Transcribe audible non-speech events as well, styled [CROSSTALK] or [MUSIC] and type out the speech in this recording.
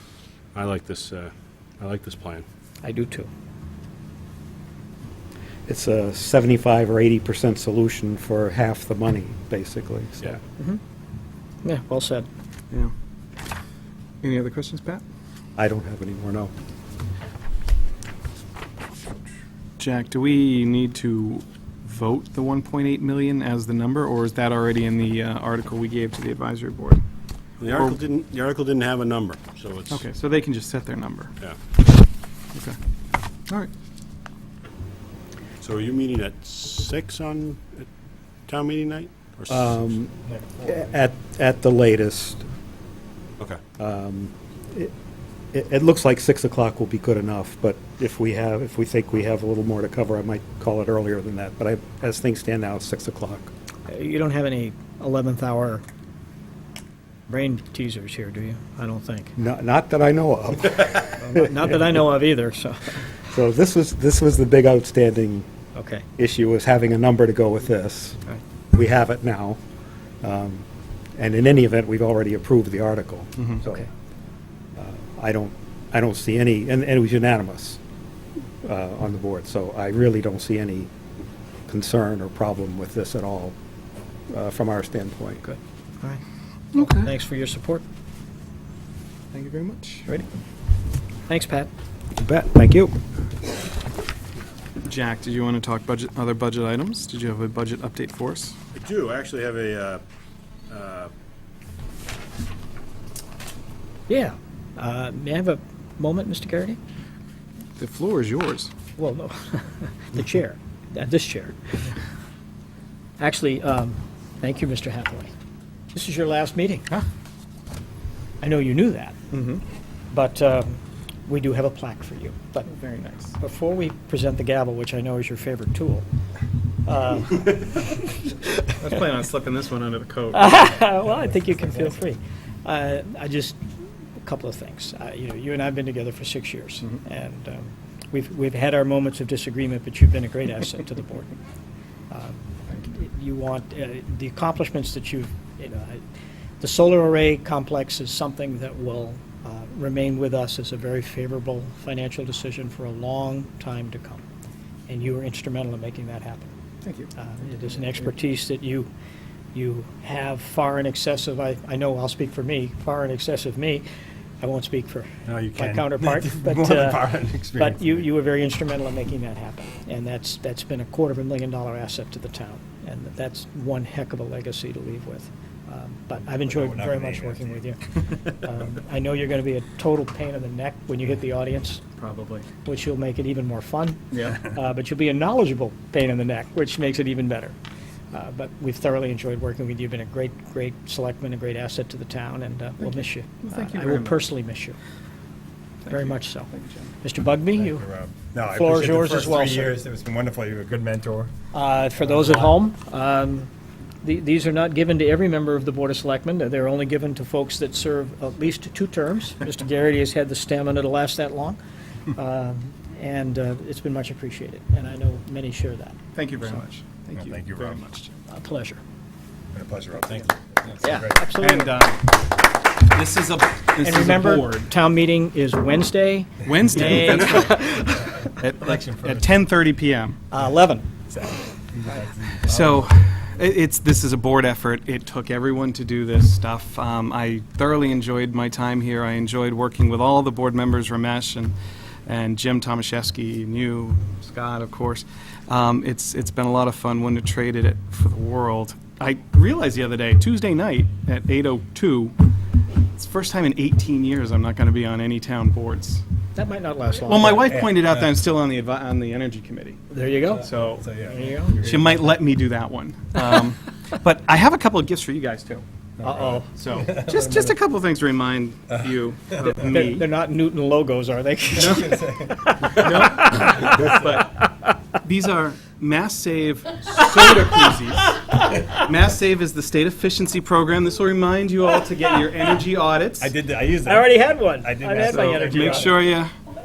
I like this, uh, I like this plan. I do too. It's a 75 or 80% solution for half the money, basically, so. Yeah. Yeah, well said. Yeah. Any other questions, Pat? I don't have any more, no. Jack, do we need to vote the 1.8 million as the number, or is that already in the uh, article we gave to the advisory board? The article didn't, the article didn't have a number, so it's, Okay, so they can just set their number. yeah. Okay. All right. So are you meeting at six on uh, town meeting night? Or s- Um, At, at the latest, Okay, uh, it, it looks like 6 o'clock will be good enough, but if we have, if we think we have a little more to cover, I might call it earlier than that, but I, as things stand now, it's 6 o'clock. Uh, You don't have any 11th hour brain teasers here, do you? I don't think. Not, not that I know of. Well, Not that I know of either, so, [LAUGHS] So this was, this was the big outstanding okay. issue, was having a number to go with this. All right. We have it now. Um, And in any event, we've already approved the article. So Mm-hmm. Okay. uh, I don't, I don't see any, and and it was unanimous uh, on the board, so I really don't see any concern or problem with this at all uh, from our standpoint. Good. All right. Okay. Thanks for your support. Thank you very much. Ready? Thanks, Pat. You bet, thank you. Jack, did you want to talk budget, other budget items? Did you have a budget update for us? I do, I actually have a, uh, Yeah. Uh, May I have a moment, Mr. Garrity? The floor is yours. Well, no, [LAUGHS] the chair, Uh, this chair. Actually, um, thank you, Mr. Hathaway. This is your last meeting. Huh? Mm-hmm. I know you knew that. But um, we do have a plaque for you. But Very nice. before we present the gavel, which I know is your favorite tool, uh, I was planning on slipping this one under the coat. Uh, [LAUGHS] well, I think you can feel free. Uh, I just a couple of things. Uh, you know, you and I've been together for six years, and um, we've we've had our moments of disagreement, but you've been a great asset to the board. Um, you want uh, the accomplishments that you've, you know, I, the solar array complex is something that will uh, remain with us as a very favorable financial decision for a long time to come, and you were instrumental in making that happen. [LAUGHS] Thank you. Uh, It is an expertise that you, you have far in excess of, I, I know I'll speak for me, far in excess of me. I won't speak for No, you my can. [LAUGHS] counterpart, but, More than uh, part of the experience. but you, you were very instrumental in making that happen. And that's, that's been a quarter of a million dollar asset to the town. And that's one heck of a legacy to leave with. Um, But I've enjoyed we're not very gonna much name it. working with you. [LAUGHS] Um, I know you're going to be a total pain in the neck when you hit the audience, Probably. which will make it even more fun Yeah. uh, but you'll be a knowledgeable pain in the neck, which makes it even better. Uh, But we've thoroughly enjoyed working with you. You've been a great, great selectman, a great asset to the town, and uh, we'll miss you. Well, thank Uh, you I very will much. personally miss you, very you. much so. Thank you, Jack. Mr. Bugby, you, No, I uh, floor is appreciate the yours as first well, three sir. years. It's been wonderful. You were a good mentor. uh, for those at home, um, the- these are not given to every member of the Board of Selectmen. They're only given to folks that serve at least two terms. [LAUGHS] Mr. Garrity has had the stamina to last that long, Um, and uh, it's been much appreciated, and I know many share that. Thank you very much. Thank Well, you. thank you, very Rob. much. Jack. A pleasure. Been a pleasure. Rob. Thank you. Yeah, great. absolutely. And um, this is a this And is a remember, board. town meeting is [LAUGHS] Wednesday, Wednesday. Yay. That's right. At, like, Election at first. 10:30 p.m. uh, 11. So i- it's, this is a board effort. It took everyone to do this stuff. Um, I thoroughly enjoyed my time here. I enjoyed working with all the board members, Ramesh and, and Jim Tomaszewski, and you, Scott, of course. Um, It's, it's been a lot of fun. Wouldn't have traded it for the world. I realized the other day, Tuesday night at 8:02, it's the first time in 18 years I'm not going to be on any town boards. That might not last long. Well, my wife pointed out that I'm still on the, advi- on the energy committee. There you go. So So, yeah. There you she might let me do that one. [LAUGHS] Um, but I have a couple of gifts for you guys too. go. Uh-oh. [LAUGHS] So just just a couple of things to remind Uh-huh. you of They're, me. they're not Newton logos, are they? [LAUGHS] These are Mass Save soda [LAUGHS] koozies. Mass Save is the state efficiency program. This will remind you all to get your energy audits. I did. that. I used [LAUGHS] it. I already had one. I did I've mess had my up. energy. Make audit. sure you.